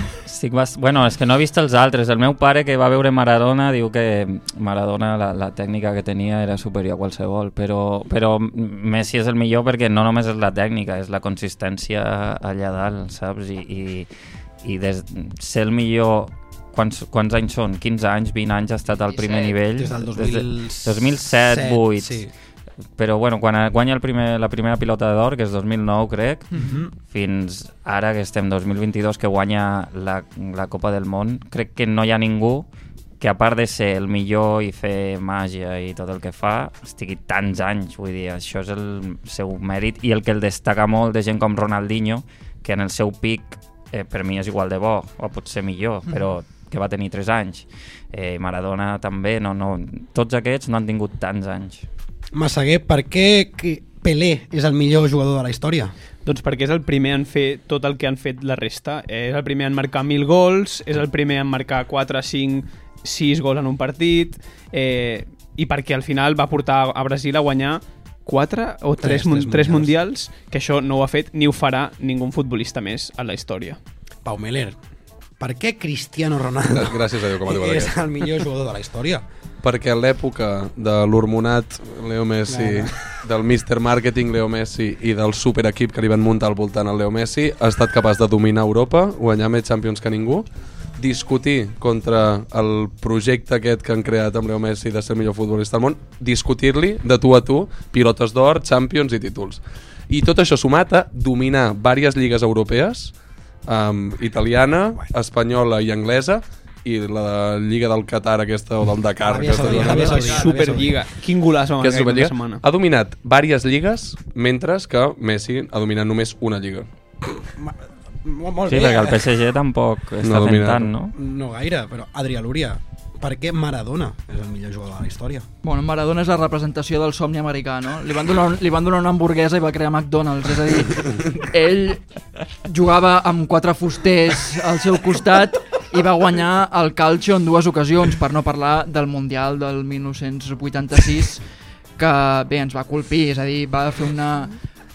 Estic bas... Bueno, és que no he vist els altres. El meu pare, que va veure Maradona, diu que Maradona, la, la tècnica que tenia era superior a qualsevol, però, però Messi és el millor perquè no només és la tècnica, és la consistència allà dalt, saps? I, i, i des... ser el millor... Quants, quants anys són? 15 anys, 20 anys ha estat al primer nivell? Des del de- 2007, 2007, sí. 8... Sí. però bueno, quan guanya el primer, la primera pilota d'or, que és 2009 crec, Mhm. fins ara que estem 2022 que guanya la, la Copa del Món, crec que no hi ha ningú que a part de ser el millor i fer màgia i tot el que fa, estigui tants anys, vull dir, això és el seu mèrit i el que el destaca molt de gent com Ronaldinho, que en el seu pic eh, per mi és igual de bo, o potser millor, Mhm. però que va tenir 3 anys. Eh, Maradona també, no, no, tots aquests no han tingut tants anys. Massaguer, per què que Pelé és el millor jugador de la història? Doncs perquè és el primer en fer tot el que han fet la resta. Eh, És el primer en marcar 1.000 gols, és el primer en marcar 4, 5, 6 gols en un partit, eh, i perquè al final va portar a Brasil a guanyar 4 o 3, 3, Tres, tres mundials. 3 mundials, que això no ho ha fet ni ho farà ningú futbolista més a la història. Pau Meller, per què Cristiano Ronaldo Gràcies a Déu que m'ha digut és aquest. el millor jugador de la història? perquè a l'època de l'hormonat Leo Messi, No, del Mr. Marketing Leo Messi i del superequip que li van muntar al voltant al Leo Messi, ha estat capaç de dominar Europa, guanyar més Champions que ningú, discutir contra el projecte aquest que han creat amb Leo Messi de ser el millor futbolista del món, discutir-li de tu a tu, pilotes d'or, Champions i títols. I tot això sumat a dominar diverses lligues europees, um, italiana, espanyola i anglesa, i la lliga del Qatar aquesta o del Dakar Aràbia aquesta Saudita, Aràbia Saudita, Aràbia Superliga. Saudita. Quin golaç va Aquesta marcar Superliga. aquesta setmana. Ha dominat diverses lligues mentre que Messi ha dominat només una lliga Molt, molt Sí, bé. eh? perquè el PSG tampoc No està fent domina. tant, no? No gaire, però Adrià Lúria, per què Maradona és el millor jugador de la història? Bueno, Maradona és la representació del somni americà, no? Li van, donar, un- li van donar una hamburguesa i va crear McDonald's, és a dir, ell jugava amb quatre fusters al seu costat i va guanyar el Calcio en dues ocasions, per no parlar del Mundial del 1986, que bé, ens va colpir, és a dir, va fer una